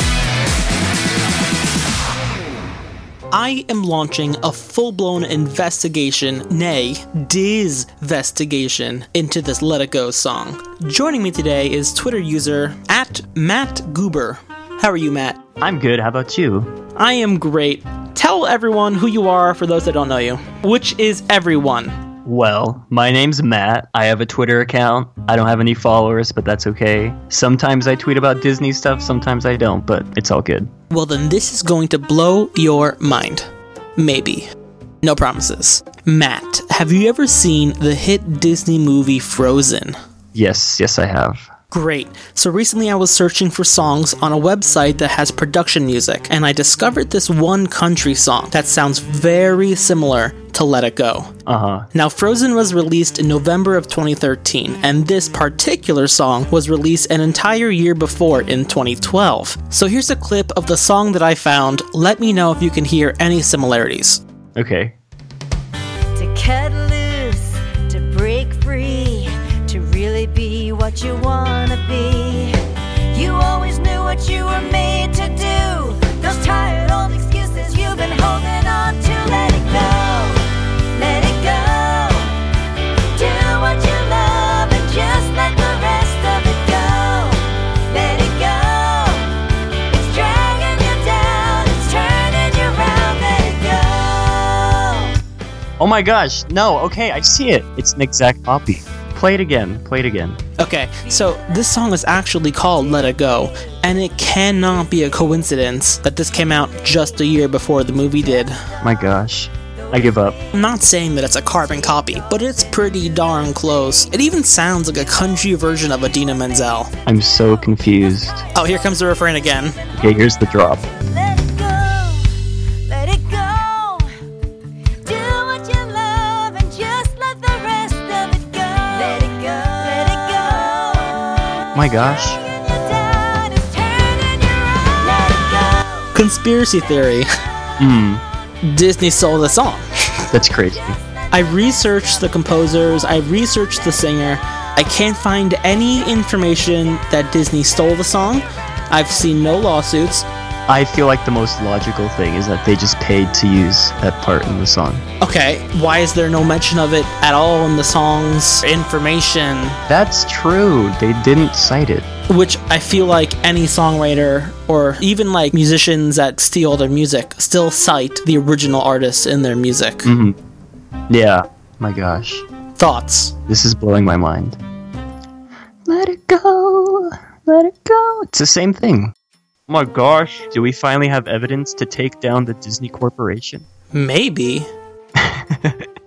I am launching a full blown investigation, nay, disvestigation, into this Let It Go song. Joining me today is Twitter user at Matt Goober. How are you, Matt? I'm good. How about you? I am great. Tell everyone who you are for those that don't know you, which is everyone. Well, my name's Matt. I have a Twitter account. I don't have any followers, but that's okay. Sometimes I tweet about Disney stuff, sometimes I don't, but it's all good. Well, then this is going to blow your mind. Maybe. No promises. Matt, have you ever seen the hit Disney movie Frozen? Yes, yes, I have. Great. So recently I was searching for songs on a website that has production music, and I discovered this one country song that sounds very similar to Let It Go. Uh huh. Now, Frozen was released in November of 2013, and this particular song was released an entire year before in 2012. So here's a clip of the song that I found. Let me know if you can hear any similarities. Okay. To cut loose, to break free, to really be what you wanna be. You always knew what you were made to do. Those tired old excuses you've been holding on to. Let it go, let it go. Do what you love and just let the rest of it go. Let it go. It's dragging you down, it's turning you round. Let it go. Oh my gosh. No, okay, I see it. It's an exact copy. Play it again. Play it again. Okay, so this song is actually called Let It Go, and it cannot be a coincidence that this came out just a year before the movie did. My gosh. I give up. I'm not saying that it's a carbon copy, but it's pretty darn close. It even sounds like a country version of Adina Menzel. I'm so confused. Oh, here comes the refrain again. Okay, here's the drop. Let it go, let it go. Do what you love and just let the rest of it go. Let it go, let it go. My gosh. Dragging you down, it's turning you around. Let it go, Conspiracy theory Hmm, Disney sold the song. that's crazy. I researched the composers, I researched the singer. I can't find any information that Disney stole the song. I've seen no lawsuits. I feel like the most logical thing is that they just paid to use that part in the song. Okay, why is there no mention of it at all in the song's information? That's true. They didn't cite it. Which I feel like any songwriter or even like musicians that steal their music still cite the original artist in their music. Yeah. My gosh. Thoughts? This is blowing my mind. Let it go. Let it go. It's the same thing. Oh my gosh. Do we finally have evidence to take down the Disney Corporation? Maybe.